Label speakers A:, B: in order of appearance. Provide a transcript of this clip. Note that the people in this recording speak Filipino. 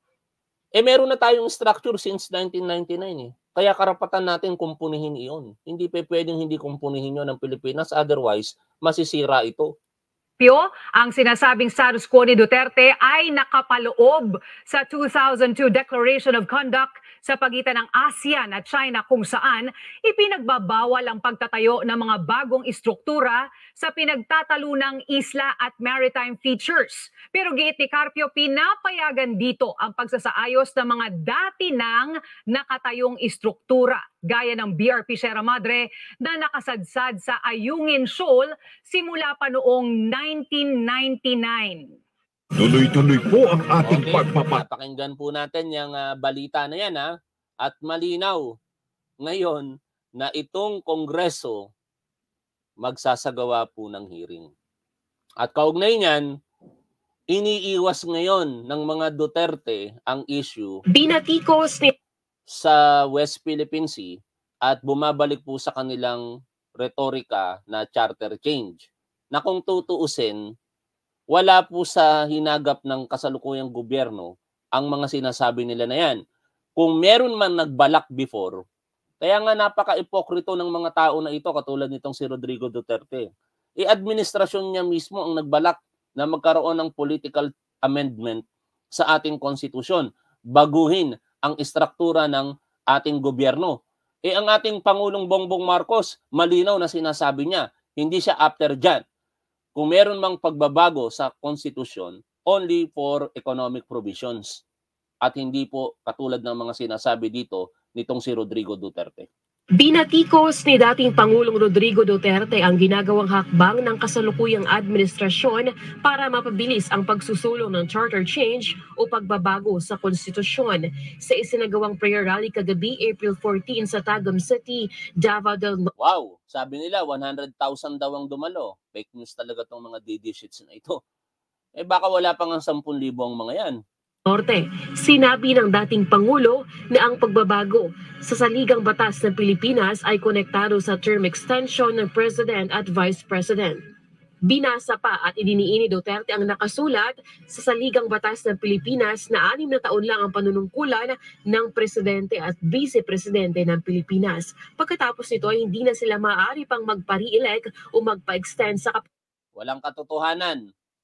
A: Eh meron na tayong structure since 1999 eh. Kaya karapatan natin kumpunihin iyon. Hindi pa pwedeng hindi kumpunihin yon ng Pilipinas, otherwise masisira ito.
B: Pio, ang sinasabing status quo ni Duterte ay nakapaloob sa 2002 Declaration of Conduct sa pagitan ng ASEAN at China kung saan ipinagbabawal ang pagtatayo ng mga bagong istruktura sa pinagtatalunang isla at maritime features. Pero giit ni Carpio, pinapayagan dito ang pagsasaayos ng mga dati nang nakatayong istruktura gaya ng BRP Sierra Madre na nakasadsad sa Ayungin Shoal simula pa noong 1999.
C: Tuloy-tuloy po ang ating
A: Okay,
C: pagpapa...
A: napakinggan po natin yung ah, balita na yan ha. At malinaw ngayon na itong kongreso magsasagawa po ng hearing. At kaugnay niyan, iniiwas ngayon ng mga Duterte ang issue
D: Binatikos ni
A: sa West Philippine Sea at bumabalik po sa kanilang retorika na charter change. Na kung tutuusin, wala po sa hinagap ng kasalukuyang gobyerno ang mga sinasabi nila na yan. Kung meron man nagbalak before, kaya nga napaka-ipokrito ng mga tao na ito katulad nitong si Rodrigo Duterte. I-administrasyon niya mismo ang nagbalak na magkaroon ng political amendment sa ating konstitusyon. Baguhin ang istruktura ng ating gobyerno. Eh ang ating Pangulong Bongbong Marcos, malinaw na sinasabi niya, hindi siya after dyan kung meron mang pagbabago sa konstitusyon, only for economic provisions. At hindi po katulad ng mga sinasabi dito nitong si Rodrigo Duterte.
E: Binatikos ni dating Pangulong Rodrigo Duterte ang ginagawang hakbang ng kasalukuyang administrasyon para mapabilis ang pagsusulong ng charter change o pagbabago sa konstitusyon. Sa isinagawang prayer rally kagabi April 14 sa Tagum City, Davao del
A: Wow, sabi nila 100,000 daw ang dumalo. Fake news talaga tong mga DD sheets na ito. Eh baka wala pang ang 10,000 ang mga yan.
E: Norte. Sinabi ng dating Pangulo na ang pagbabago sa saligang batas ng Pilipinas ay konektado sa term extension ng President at Vice President. Binasa pa at idiniini Duterte ang nakasulat sa saligang batas ng Pilipinas na anim na taon lang ang panunungkulan ng Presidente at Vice Presidente ng Pilipinas. Pagkatapos nito ay hindi na sila maaari pang magpa-re-elect o magpa-extend sa
A: Walang katotohanan.